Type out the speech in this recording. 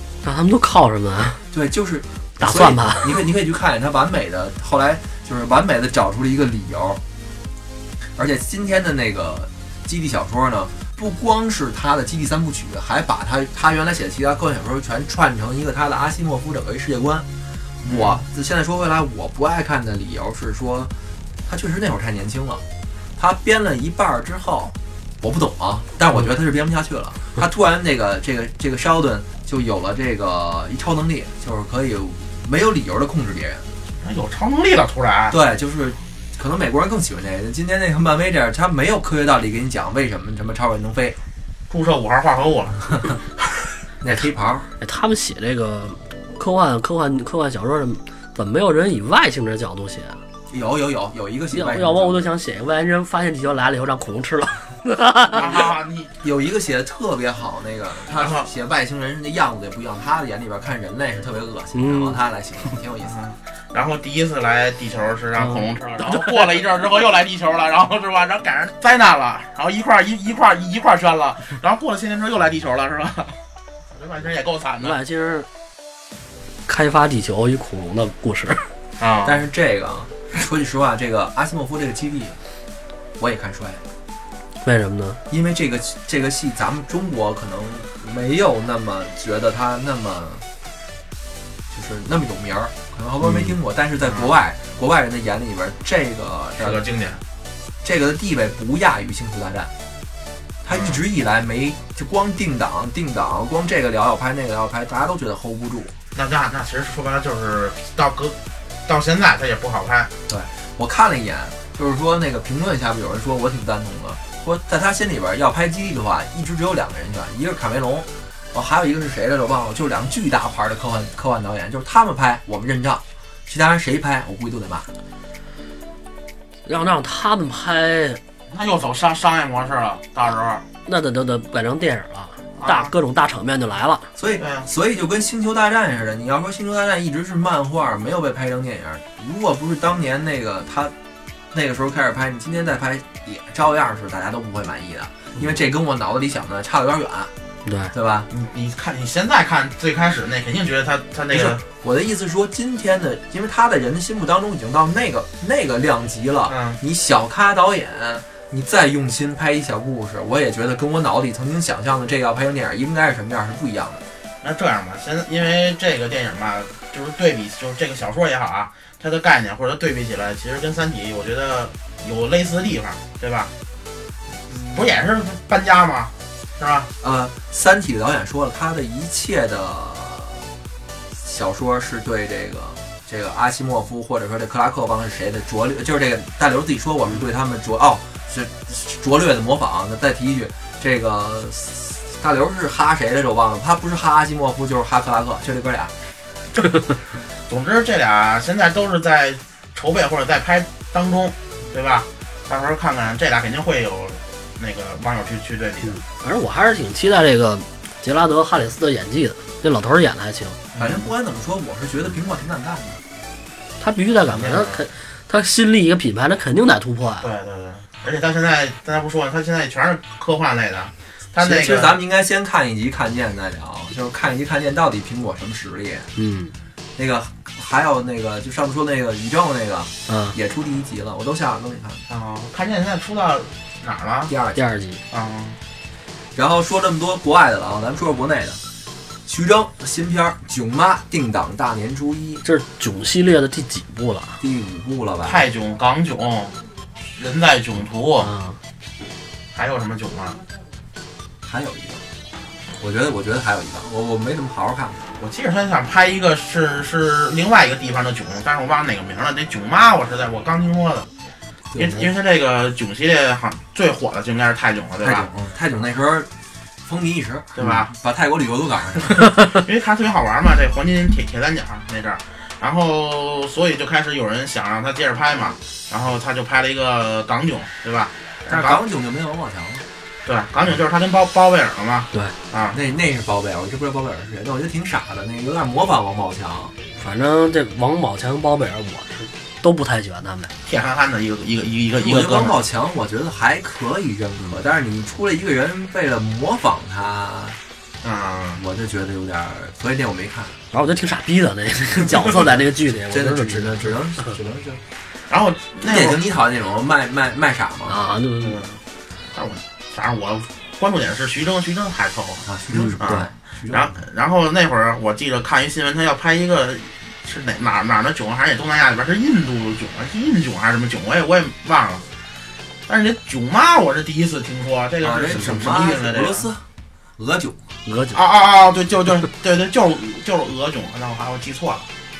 那他们都靠什么啊？对，就是打算吧。 所以你可以你可以去看一眼他完美的，后来就是完美的找出了一个理由。而且今天的那个基地小说呢，不光是他的基地三部曲，还把他他原来写的其他科幻小说全串成一个他的阿西莫夫整个一世界观。嗯我现在说回来，我不爱看的理由是说，他确实那会儿太年轻了，他编了一半儿之后，我不懂啊，但是我觉得他是编不下去了。他突然那个这个这个 Sheldon 就有了这个一超能力，就是可以没有理由的控制别人。有哎超能力了，突然。对，就是可能美国人更喜欢这个。今天那个漫威这样，他没有科学道理给你讲为什么什么超人能飞，注射五号化合物了。那黑袍哎他们写这个科幻、科幻、科幻小说的，怎么没有人以外星人的角度写啊？有有有有一个写要外星要不人，我就想写外星人发现地球来了以后让恐龙吃了。啊，你有一个写的特别好那个，他写外星人那样子也不一样，他的眼里边看人类是特别恶心的，嗯然后他来形容，挺有意思。然后第一次来地球是让恐龙吃了，然后过了一阵儿之后又来地球了，然后是吧？然后赶上灾难了，然后一块儿一一块儿一块儿圈了，然后过了些年之后又来地球了，是吧？ 这外星人也够惨的外星人开发地球与恐龙的故事，啊但是这个啊，说句实话，这个阿西莫夫这个基地，我也看衰了。为什么呢？因为这个这个戏，咱们中国可能没有那么觉得它那么就是那么有名儿，可能好多人没听过。但是在国外，国外人的眼里边，这个是个经典，这个的地位不亚于《星球大战》。它一直以来没就光定档定档，光这个聊要拍那个聊要拍，大家都觉得 hold 不住。那那那其实说白了就是到隔到现在它也不好拍，我看了一眼，就是说那个评论下边有人说我挺赞同的，说在他心里边要拍基地的话，一直只有两个人选，一个是卡梅隆，哦，还有一个是谁来着？我忘了，就是两个巨大牌的科幻科幻导演，就是他们拍我们认账，其他人谁拍我估计都得骂。要让他们拍，那又走商商业模式了，到时候那得得得改成电影了，大啊各种大场面就来了。所以对啊，所以就跟《星球大战》似的，你要说《星球大战》一直是漫画，没有被拍成电影，如果不是当年那个他那个时候开始拍，你今天再拍也照样是大家都不会满意的，因为这跟我脑子里想的差的有点远，对，对吧？你你看你现在看最开始那肯定觉得他他那没个事我的意思是说，今天的，因为他在人的心目当中已经到那个那个量级了。嗯你小咖导演，你再用心拍一小故事，我也觉得跟我脑子里曾经想象的这个要拍成电影应该是什么样是不一样的。那这样吧，现在因为这个电影吧，就是对比，就是这个小说也好啊，它的概念或者对比起来，其实跟《三体》我觉得有类似的地方，对吧？不也是搬家吗？是吧？呃，《三体》的导演说了，他的一切的小说是对这个这个阿西莫夫或者说这克拉克忘了是谁的拙劣，就是这个大刘自己说我们对他们拙哦是拙劣的模仿。那再提一句，这个大刘是哈谁来着？我忘了，他不是哈阿西莫夫就是哈克拉克，就这哥俩。总之，这俩现在都是在筹备或者在拍当中，对吧？到时候看看这俩肯定会有那个网友去去对比的。嗯反正我还是挺期待这个杰拉德·哈里斯的演技的，这老头儿演的还行，嗯反正不管怎么说，我是觉得苹果挺敢干的。他必须得敢拍，他肯他新立一个品牌，他肯定得突破呀、对对对，而且他现在大家不说，他现在全是科幻类的，他那其个实其实咱们应该先看一集看见再聊，就是看一集看见到底苹果什么实力。嗯那个还有那个就上次说那个宇宙那个啊，也出第一集了，我都下了都没看啊、看见现在出到哪儿了？第二集。第二集啊、然后说这么多国外的了啊，咱们说说国内的。徐峥新片儿《囧妈》定档大年初一，这是囧系列的第几部了啊？第五部了吧？泰囧、港囧、人在囧途，啊，还有什么囧啊？还有一个，我觉得我觉得还有一个，我我没怎么好好看过。我记着他想拍一个是是另外一个地方的囧，但是我忘了哪个名了。那囧妈我是在我刚听说的，因为因为他这个囧系列好像最火的就应该是泰囧了，对泰吧？囧，嗯泰囧那时候风靡一时，嗯对吧？把泰国旅游都赶上了。因为它特别好玩嘛，这黄金铁铁三角那阵儿，然后所以就开始有人想让他接着拍嘛，然后他就拍了一个港囧，对吧？但是港港囧就没有王宝强了，对港囧就是他跟包包贝尔嘛，对啊，那那是包贝尔，我真不知道包贝尔是谁，但我觉得挺傻的，那个有点模仿王宝强。反正这王宝强、包贝尔，我是都不太喜欢他们。铁憨憨的一个一个一个一我个觉一得个哥王们儿，宝强，我觉得还可以认可，但是你出来一个人为了模仿他，嗯，我就觉得有点儿，所以那我没看，反正我觉得挺傻逼的那个角色在那个剧哎里，我真的就只只只能能只能只能这样。然后那典会儿型你讨厌那种卖卖卖傻嘛？啊，那嗯，但是我反正我关注点是徐峥，徐峥还凑合。啊，徐峥是嗯对，然后然后那会儿我记得看一新闻，他要拍一个是哪哪哪儿的囧，还是哪东南亚里边儿是印度囧还是印囧还是什么囧，我也我也忘了。但是这囧妈我是第一次听说，这个啊，是这什什么么什么意思呢？俄这罗个斯俄囧，俄囧啊啊啊！对，就就对对，就是就是俄囧，那我还我记错 了。